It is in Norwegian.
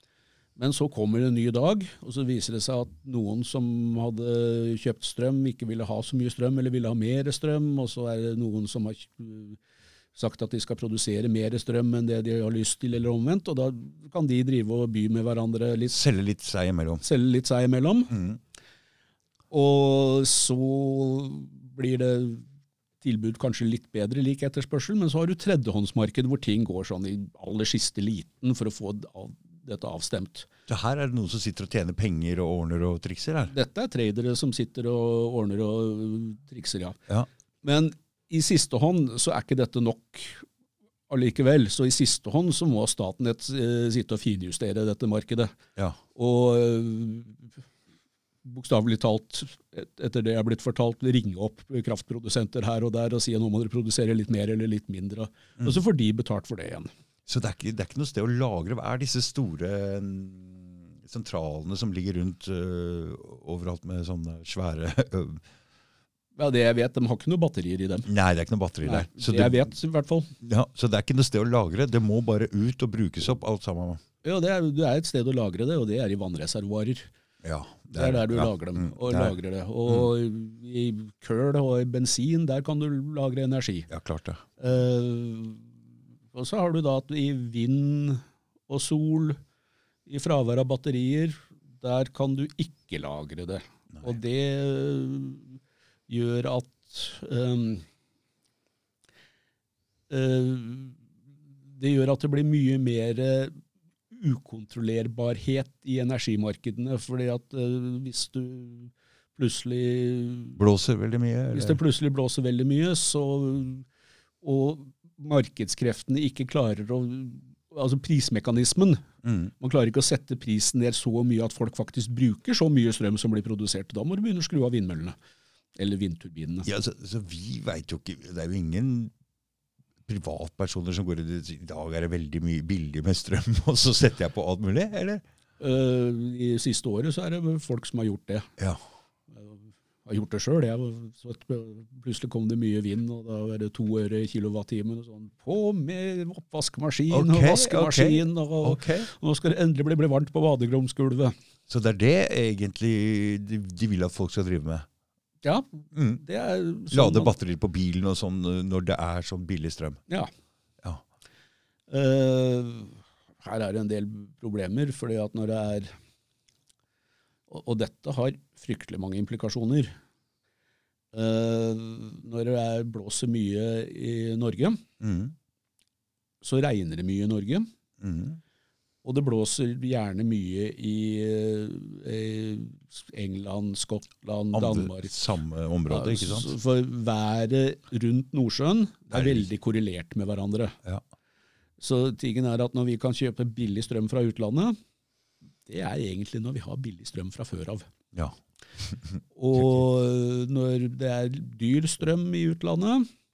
Men så kommer det en ny dag, og så viser det seg at noen som hadde kjøpt strøm, ikke ville ha så mye strøm, eller ville ha mer strøm. Og så er det noen som har sagt at de skal produsere mer strøm enn det de har lyst til, eller omvendt. Og da kan de drive og by med hverandre litt, Selge litt seg imellom. selge litt seg imellom. Mm. Og så blir det tilbud kanskje litt bedre lik etterspørsel, men så har du tredjehåndsmarked hvor ting går sånn i aller siste liten for å få dette avstemt. Så her er det noen som sitter og tjener penger og ordner og trikser her. Dette er tradere som sitter og ordner og trikser, ja. Ja. Men i siste hånd så er ikke dette nok allikevel. Så i siste hånd så må Statnett eh, sitte og finjustere dette markedet. Ja. Og øh, bokstavelig talt, et- etter det jeg er blitt fortalt, ringe opp kraftprodusenter her og der og si at nå må dere produsere litt mer eller litt mindre. Og så får de betalt for det igjen. Så det er, ikke, det er ikke noe sted å lagre. Hva er disse store mm, sentralene som ligger rundt uh, overalt med sånne svære øh, Ja, Det jeg vet, de har ikke noe batterier i dem. Nei, det er ikke noe batteri der. Så det jeg vet i hvert fall. ja, så det er ikke noe sted å lagre. Det må bare ut og brukes opp, alt sammen. Ja, det er, det er et sted å lagre det, og det er i vannreservoarer. Ja, Det er der du ja. lager dem, Mm, og det er- lagrer det. Og i køl og i bensin, der kan du lagre energi. Ja, klart det. Eh, og så har du da at i vind og sol, i fravær av batterier, der kan du ikke lagre det. Nei. Og det eh, gjør at um, uh, Det gjør at det blir mye mer ukontrollerbarhet i energimarkedene. fordi at uh, hvis du plutselig Blåser veldig mye? hvis det plutselig blåser veldig mye, så, og markedskreftene ikke klarer å Altså prismekanismen. Mm. Man klarer ikke å sette prisen ned så mye at folk faktisk bruker så mye strøm som blir produsert. Da må du begynne å skru av vindmøllene. Eller vindturbinene. Ja, så, så vi veit jo ikke Det er jo ingen privatpersoner som går ut i dag er det veldig mye billig med strøm, og så setter jeg på alt mulig, eller? Uh, I siste året så er det folk som har gjort det. Ja. Har gjort det sjøl. Plutselig kom det mye vind, og da var det to øre i kilowattimen. og Sånn, på med oppvaskmaskin okay, og vaskemaskin, og, okay. og nå skal det endelig bli, bli varmt på badegromsgulvet. Så det er det egentlig de, de vil at folk skal drive med? Ja, Mm. det er sånn Lade batterier på bilen og sånn øh, når det er sånn billig strøm? Ja. Ja. Uh, her er det en del problemer, fordi at når det er Og, og dette har fryktelig mange implikasjoner. Eh, når det er, blåser mye i Norge, Mm. så regner det mye i Norge. Mm. Og det blåser gjerne mye i, eh, England, Skottland, Andre, Danmark. samme område, ikke sant? For været rundt Nordsjøen er Er veldig korrelert med hverandre. Ja. Så tingen er at når vi kan kjøpe billig strøm fra utlandet, det er egentlig når vi har billig strøm fra før av. ja. Og når det er dyr strøm i utlandet,